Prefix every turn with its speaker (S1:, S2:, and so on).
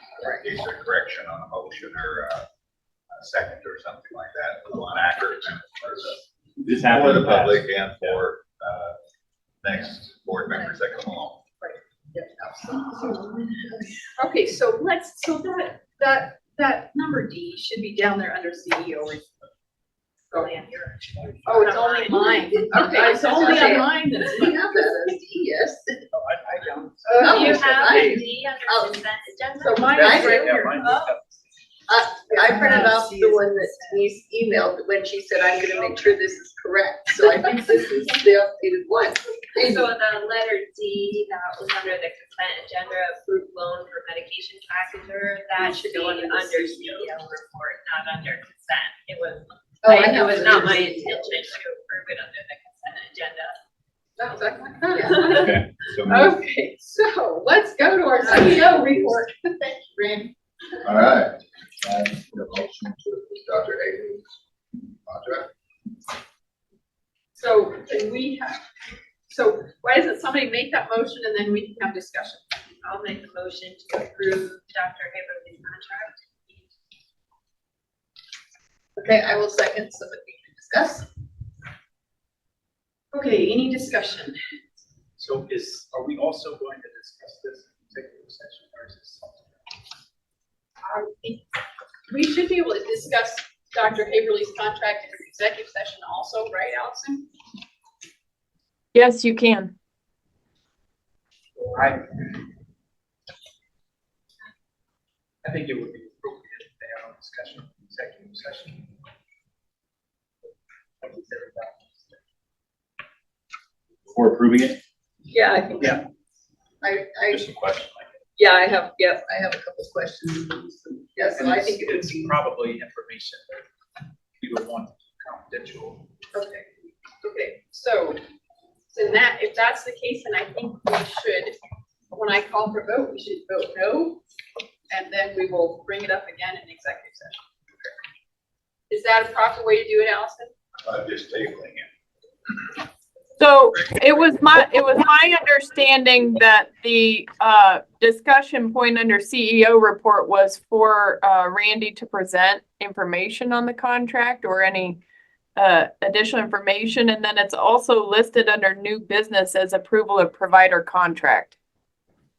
S1: in case of correction on a motion or uh, a second or something like that, a little inaccurate. For the-
S2: This
S1: for
S2: happened. in
S1: the
S2: the past.
S1: public and for uh, next board members that come along.
S3: Okay, so let's, so that, that, that number D should be down there under E CEO. Oh, Oh, it's only mine. Okay, it's only on mine.
S4: We have that as D, yes.
S5: Oh, I, I don't.
S3: Oh,
S6: You
S5: yes,
S6: have
S5: I do.
S6: D
S4: Oh.
S6: under consent agenda?
S3: So mine
S5: That's
S3: is
S5: it,
S3: right
S5: yeah,
S3: here.
S5: mine is up.
S4: I printed off the one that Denise emailed when she said, I'm gonna make sure this is correct, so I think this is the updated one.
S6: So on the letter D, that was under the consent agenda, approved loan for medication factor, that should be
S4: go
S6: under
S4: under the
S6: CEO report, not under consent. It was,
S4: Oh,
S6: I-
S4: I
S6: it
S4: know
S6: was
S4: it's
S6: not
S4: under
S6: my
S4: CEO.
S6: intention to approve it under the consent agenda.
S3: That was like-
S4: Yeah.
S2: Okay. So moved.
S3: Okay, so let's go to our
S4: E
S3: CEO report. Randy.
S1: All right. And the motion to Dr. Hayden's contract.
S3: So can we have, so why doesn't somebody make that motion and then we can have discussion?
S6: I'll make the motion to approve Dr. Haverly's contract.
S3: Okay, I will second so that we can discuss. Okay, any discussion?
S5: So is, are we also going to discuss this in executive session or is this something?
S3: I think Um, We should be able to discuss Dr. Haverly's contract in executive session also, right, Allison?
S7: Yes, you can.
S5: I. I think it would be appropriate to have a discussion, in executive session. What is everybody?
S2: Before approving it,
S4: Yeah, I think.
S5: Yeah.
S4: I, I,
S2: just a question like.
S4: yeah, I have, yeah, I have a couple of questions. Yeah, so
S5: And
S4: I
S5: it's-
S4: think it would
S5: It's
S4: be,
S5: probably information that you would want confidential.
S3: Okay, okay, so, then that, if that's the case, then I think we should, when I call for vote, we should vote no. And then we will bring it up again in executive session. Is that a proper way to do it, Allison?
S1: I'm just tabling it.
S7: So it was my, it was my understanding that the, uh, discussion point under CEO report was for, uh, Randy to present information on the contract or any, uh, additional information. And then it's also listed under new business as approval of provider contract.